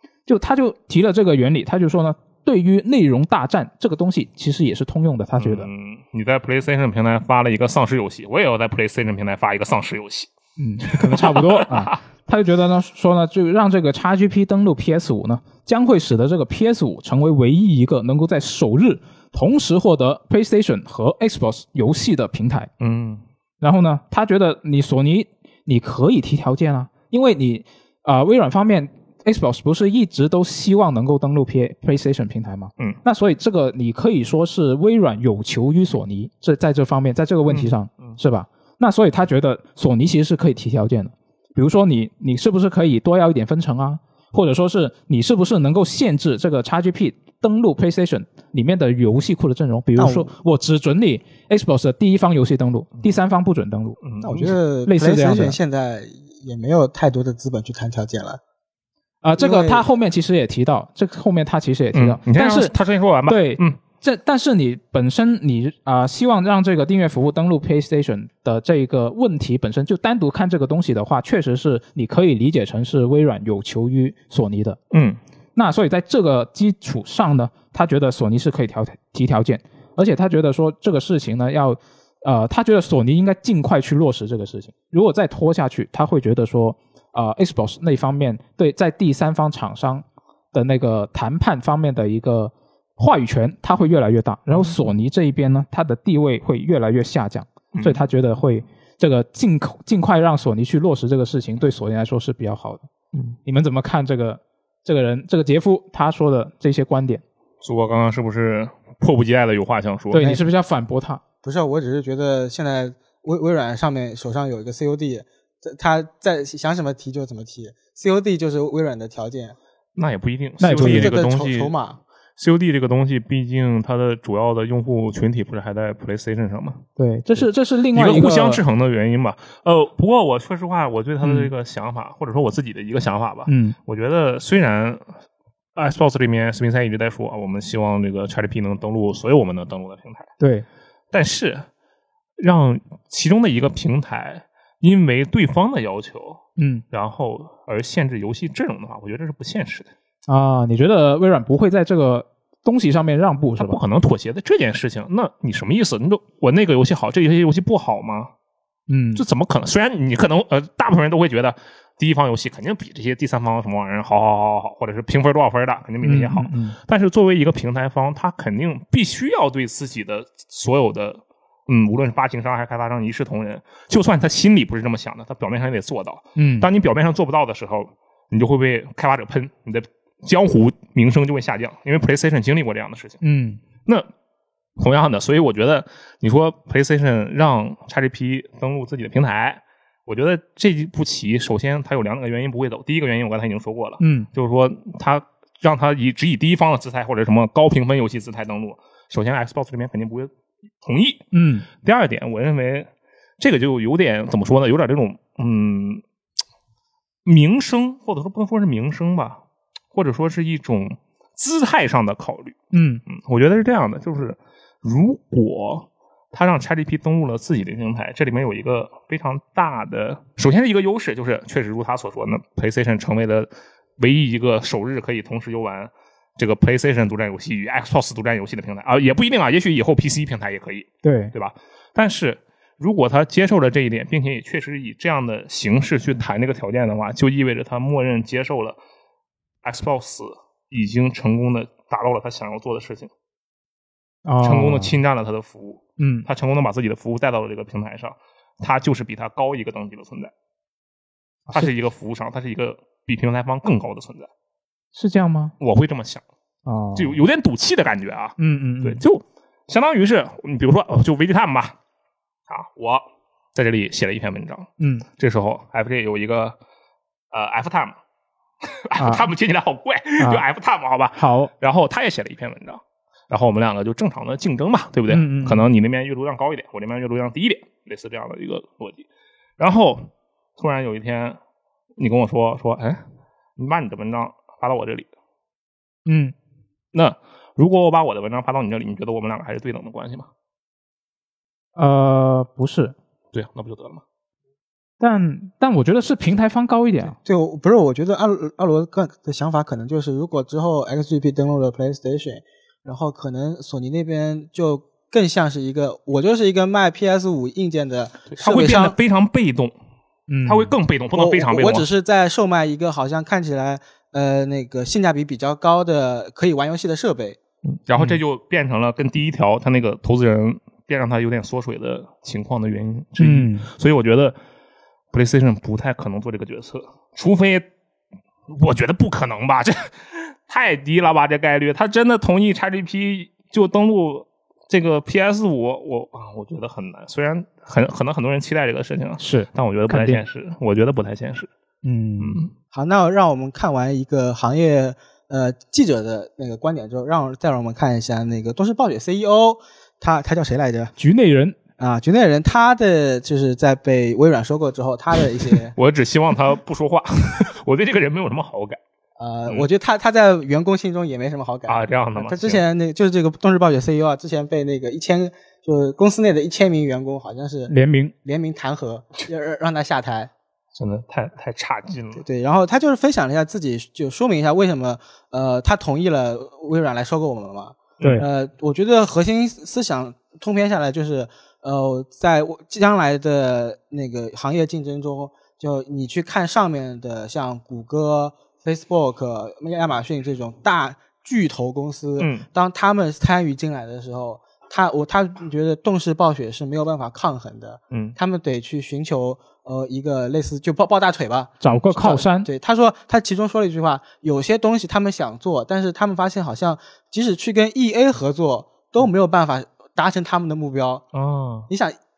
就他就提了这个原理，他就说呢，对于内容大战这个东西，其实也是通用的。他觉得，嗯，你在 PlayStation 平台发了一个丧尸游戏，我也要在 PlayStation 平台发一个丧尸游戏，嗯，可能差不多 啊。他就觉得呢，说呢，就让这个 XGP 登陆 PS 五呢，将会使得这个 PS 五成为唯一一个能够在首日同时获得 PlayStation 和 Xbox 游戏的平台。嗯然后呢，他觉得你索尼你可以提条件啊，因为你啊、呃微软方面 Xbox 不是一直都希望能够登陆 P PlayStation 平台吗？嗯，那所以这个你可以说是微软有求于索尼，这在这方面，在这个问题上，是吧？那所以他觉得索尼其实是可以提条件的，比如说你你是不是可以多要一点分成啊？或者说是你是不是能够限制这个 XGP 登录 PlayStation 里面的游戏库的阵容？比如那我说，我只准你 Xbox 的第一方游戏登录，第三方不准登录。嗯，那我觉得类似这样的 PlayStation 现在也没有太多的资本去谈条件了。啊、这因个为他后面其实也提到，这个后面他其实也提到嗯，，你先但让是他先说完吧，对嗯这但是你本身你啊、希望让这个订阅服务登录 PlayStation 的这个问题本身就单独看这个东西的话，确实是你可以理解成是微软有求于索尼的。嗯那所以在这个基础上呢，他觉得索尼是可以调提条件，而且他觉得说这个事情呢要，呃，他觉得索尼应该尽快去落实这个事情。如果再拖下去，他会觉得说，呃，Xbox 那方面对在第三方厂商的那个谈判方面的一个话语权，它会越来越大，然后索尼这一边呢，它的地位会越来越下降，嗯所以他觉得会这个尽口尽快让索尼去落实这个事情，对索尼来说是比较好的。嗯，你们怎么看这个这个人这个杰夫他说的这些观点？苏哥刚刚是不是迫不及待的有话想说？对你是不是要反驳他？不是，我只是觉得现在微微软上面手上有一个 COD，这他在想怎么提就怎么提，COD 就是微软的条件，那也不一定，那也不一定 COD 这个个东筹西筹码。 COD 这个东西，毕竟它的主要的用户群体不是还在 PlayStation 上吗？对，这是这是另一外个一互相制衡的原因吧。呃，不过我说实话，我对它的这个想法，或者说我自己的一个想法吧，嗯我觉得虽然 Xbox 这边斯宾塞一直在说啊，我们希望这个 XGP 能登录所有我们能登录的平台，对但是让其中的一个平台因为对方的要求，嗯然呃后而限制游戏阵容的话，我觉得这是不现实的。啊，你觉得微软不会在这个东西上面让步是他吧不？可能妥协的这件事情。那你什么意思？你都我那个游戏好，这游戏游戏不好吗？嗯，这怎么可能？虽然你可能呃，大部分人都会觉得第一方游戏肯定比这些第三方什么玩意儿好好好好好，或者是评分多少分的肯定比这些好。嗯嗯嗯但是作为一个平台方，他肯定必须要对自己的所有的嗯，无论是发行商还是开发商一视同仁。就算他心里不是这么想的，他表面上也得做到。嗯，当你表面上做不到的时候，你就会被开发者喷，你的江湖名声就会下降。因为 PlayStation 经历过这样的事情。嗯那同样的，所以我觉得你说 PlayStation 让 XGP 登陆自己的平台，我觉得这一步棋首先它有两个原因不会走。第一个原因我刚才已经说过了，嗯就是说它让它以只以第一方的姿态或者什么高评分游戏姿态登陆，首先 Xbox 这边肯定不会同意。嗯第二点，我认为这个就有点怎么说呢？有点这种嗯名声，或者说不能说是名声吧，或者说是一种姿态上的考虑。嗯嗯，我觉得是这样的，就是如果他让 ChatGPT 登录了自己的平台，这里面有一个非常大的，首先是一个优势，就是确实如他所说，那 PlayStation 成为了唯一一个首日可以同时游玩这个 PlayStation 独占游戏与 Xbox 独占游戏的平台啊，也不一定啊，也许以后 PC 平台也可以，对对吧？但是如果他接受了这一点，并且也确实以这样的形式去谈这个条件的话，就意味着他默认接受了 Xbox 已经成功的达到了他想要做的事情。啊，成功的侵占了他的服务，嗯他成功的把自己的服务带到了这个平台上，他就是比他高一个等级的存在，啊他是一个服务商，他是一个比平台方更高的存在，是这样吗？我会这么想，哦，就有有点赌气的感觉啊，嗯嗯嗯对，就相当于是你比如说哦就维基 time 吧，啊，我在这里写了一篇文章，嗯这时候 FJ 有一个呃 F time。F time 听起来好怪，啊就 F time 好吧，好然后他也写了一篇文章，然后我们两个就正常的竞争嘛，对不对？嗯嗯嗯可能你那边阅读量高一点，我这边阅读量低一点，类似这样的一个逻辑。然后突然有一天，你跟我说说，哎，你把你的文章发到我这里，嗯那如果我把我的文章发到你这里，你觉得我们两个还是对等的关系吗？呃不是，对啊，那不就得了吗？但但我觉得是平台方高一点啊，对，我不是，我觉得阿罗阿罗个的想法可能就是，如果之后 XGP 登陆了 PlayStation，然后可能索尼那边就更像是一个，我就是一个卖 PS 五硬件的他设会变备得商，非常被动，嗯，他会更被动，不能我非常被我动只啊。是在售卖一个好像看起来呃那个性价比比较高的可以玩游戏的设备。然后这就变成了跟第一条他那个投资人变让他有点缩水的情况的原因之一。嗯所以我觉得 PlayStation 不太可能做这个决策，除非我觉得不可能吧，这太低了吧，这概率。他真的同意 XGP 就登录这个 PS 五，我啊，我觉得很难。虽然很可能很多人期待这个事情啊，是但我觉得不太肯定现实，我觉得不太现实。嗯嗯，好，那让我们看完一个行业呃记者的那个观点之后，让再让我们看一下那个东视暴雪 CEO，他他叫谁来着？局内人啊，局内人他的就是在被微软收购之后，他的一 些我只希望他不说话， 我对这个人没有什么好感呃，我觉得他他在员工心中也没什么好嗯感啊。这样的啊吗？他之前那个就是这个东视暴雪 CEO 啊，之前被那个一千就是公司内的一千名员工好像是嗯联名，联名弹劾，要让让他下台。行真的太太差劲了。对，然后他就是分享了一下自己，就说明一下为什么呃他同意了微软来收购我们嘛。对呃，我觉得核心思想通篇下来就是，呃，在我将来的那个行业竞争中，就你去看上面的像谷歌、Facebook、亚马逊这种大巨头公司，嗯当他们参与进来的时候，他我他觉得动视暴雪是没有办法抗衡的，嗯他们得去寻求呃一个类似就抱抱大腿吧，找个靠山，呃对，他说他其中说了一句话，有些东西他们想做，但是他们发现好像即使去跟 E A 合作都没有办法达成他们的目标。啊，你想，